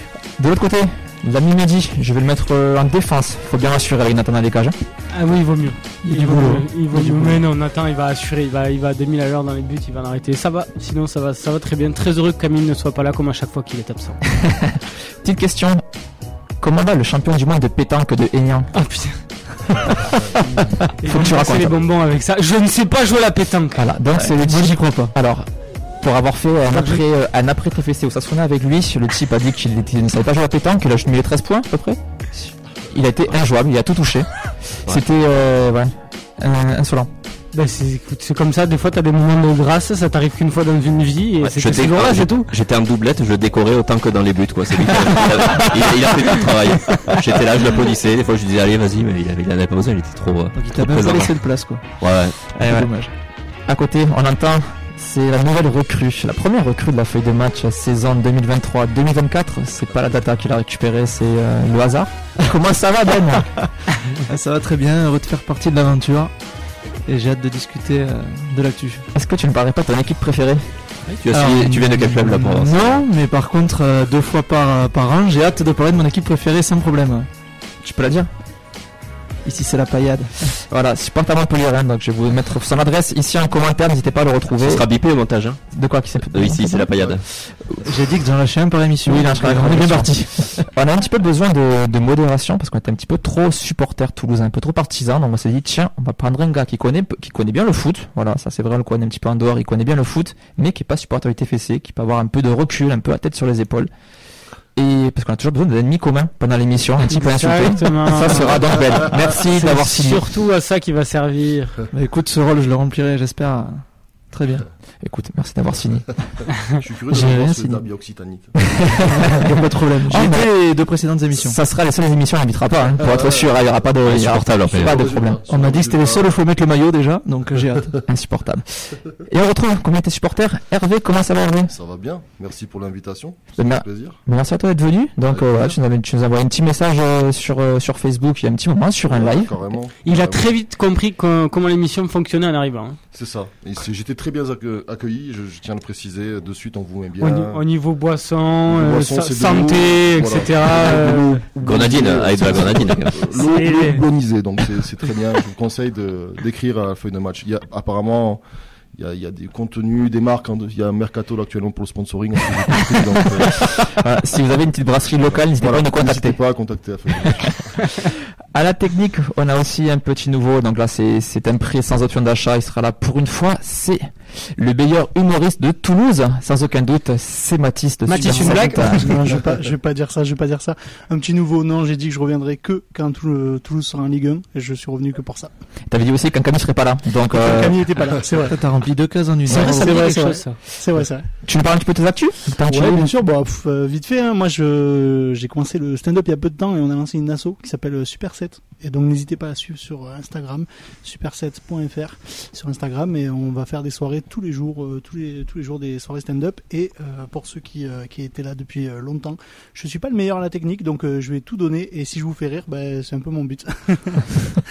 De l'autre côté, l'ami Mehdi, je vais le mettre euh, en défense. Faut bien assurer avec Nathan dans les cages. hein. Ah oui, il vaut mieux. Il vaut vaut mieux. mieux. Il vaut Il mieux. vaut Mais non, Nathan, il va assurer. Il va, il va à 2000 à l'heure dans les buts. Il va l'arrêter. Ça va. Sinon, ça va, ça va très bien. Très heureux que Camille ne soit pas là comme à chaque fois qu'il est absent. Petite question. Comment va le champion du monde de pétanque de Aignan Oh putain. Il Faut que tu racontes. les bonbons avec ça. Je ne sais pas jouer à la pétanque. Voilà, donc c'est le Moi, j'y crois pas. Alors, pour avoir fait un après, euh, un après TFC au Sassuona avec lui, le type a dit qu'il était- ne savait pas jouer à pétanque, il a juste mis les 13 points à peu près. Il a été injouable, il a tout touché. C'était euh, ouais, euh, insolent. Bah, c'est, comme ça. Des fois, t'as des moments de grâce. Ça t'arrive qu'une fois dans une vie. Et Ouais, c'est ce tout. J'étais en doublette, je décorais autant que dans les buts, quoi. C'est lui qui a- il, a- il a fait tout le travail. J'étais là, je l'applaudissais. Des fois, je lui disais, allez, vas-y, mais il avait, il en avait pas besoin, il était trop. euh, Donc il t'a même pas laissé de place quoi. Ouais, ouais. Eh C'est ouais. dommage. À côté, on entend, c'est la nouvelle recrue, la première recrue de la feuille de match saison 2023-2024. C'est pas la data qu'il a récupérée, c'est euh, le hasard. Comment ça va Ben Ah, ça va très bien, heureux de faire partie de l'aventure. Et j'ai hâte de discuter euh, de l'actu. Est-ce que tu ne parais pas ton équipe préférée? Tu, as Alors, signé- tu viens de quel club là pour Non, mais par contre, euh, deux fois par, par an, j'ai hâte de parler de mon équipe préférée sans problème. Tu peux la dire? Ici c'est la paillade. Voilà, supporter Montpellier, hein, donc je vais vous mettre son adresse ici en commentaire, n'hésitez pas à le retrouver. Ce sera bipé au montage, hein. De quoi qui Euh, ici, c'est la paillade. J'ai dit que j'en lâchais un par émission. Oui, là, je crois euh, qu'on on est bien parti. On a un petit peu besoin de, de modération parce qu'on était un petit peu trop supporter toulousain, un peu trop partisan. Donc on s'est dit tiens, on va prendre un gars qui connaît qui connaît bien le foot. Voilà, ça c'est vrai, on le connaît un petit peu en dehors, il connaît bien le foot, mais qui est pas supporter du TFC, qui peut avoir un peu de recul, un peu la tête sur les épaules. Et parce qu'on a toujours besoin d'ennemis communs pendant l'émission, un petit peu insulté. Exactement. Ça sera donc belle. Merci d'avoir signé. surtout à ça qui va servir. Bah, écoute, ce rôle, je le remplirai, j'espère. Euh, Très bien. Écoute, merci d'avoir signé. Je suis curieux de J'ai savoir ce derby occitanique. Y a pas de problème. J'ai Ah, été les deux précédentes émissions. Ça sera les seules émissions, on n'invitera pas, hein, pour être sûr, il y aura pas de, il y aura Insupportable, après. pas de problème. On m'a dit que c'était les seuls où il faut mettre le maillot déjà, donc euh, j'ai hâte. Insupportable. Et on retrouve communauté supporter? Hervé, comment ça va Hervé? Ça va bien, merci pour l'invitation. Ben, mer- fait plaisir. Merci à toi d'être venu. Donc euh, voilà, tu nous, avais, tu nous as envoyé un petit message euh, sur, euh, sur Facebook il y a un petit moment, sur un live. Carrément. Il a très vite compris co- comment l'émission fonctionnait en arrivant. hein. C'est ça. C'est- J'étais très bien accue- accueilli, je, je tiens à le préciser. De suite, on vous met bien. Au, ni- au niveau boisson, euh, boisson, santé, etc. euh, Grenadine, avec de la grenadine. Euh, L'eau bonisée, donc c'est- très bien. Je vous conseille de d'écrire à la feuille de match. Il y a apparemment. Il y, a, il y a des contenus, des marques. en- Il y a un mercato là, actuellement pour le sponsoring. donc, euh, Voilà, si vous avez une petite brasserie locale, n'hésitez voilà, pas à nous contacter. N'hésitez pas à contacter. À la technique, on a aussi un petit nouveau. Donc là, c'est c'est un prix sans option d'achat. Il sera là pour une fois. C'est le meilleur humoriste de Toulouse, sans aucun doute. C'est Mathis de Mathis, une blague non, je vais pas, je vais pas dire ça, je vais pas dire ça. Un petit nouveau, non, j'ai dit que je reviendrai que quand Tou- Toulouse sera en Ligue 1, et je suis revenu que pour ça. T'avais dit aussi qu'un Camille serait pas là. Donc euh, Camille était pas là, c'est vrai. Toi, T'as rempli deux cases en une. C'est vrai, c'est vrai, c'est vrai. vrai, c'est vrai. tu nous parles un petit peu de tes actus? Live bien sûr, bon, pff, euh, vite fait, hein, moi je, j'ai commencé le stand-up il y a peu de temps et on a lancé une asso qui s'appelle euh, Super 7. Et donc n'hésitez pas à suivre sur euh, Instagram, super7.fr sur Instagram et on va faire des soirées tous les jours, euh, tous les, tous les jours des soirées stand-up. Et euh, pour ceux qui, euh, qui étaient là depuis longtemps, je suis pas le meilleur à la technique donc je vais tout donner et si je vous fais rire, ben, c'est un peu mon but.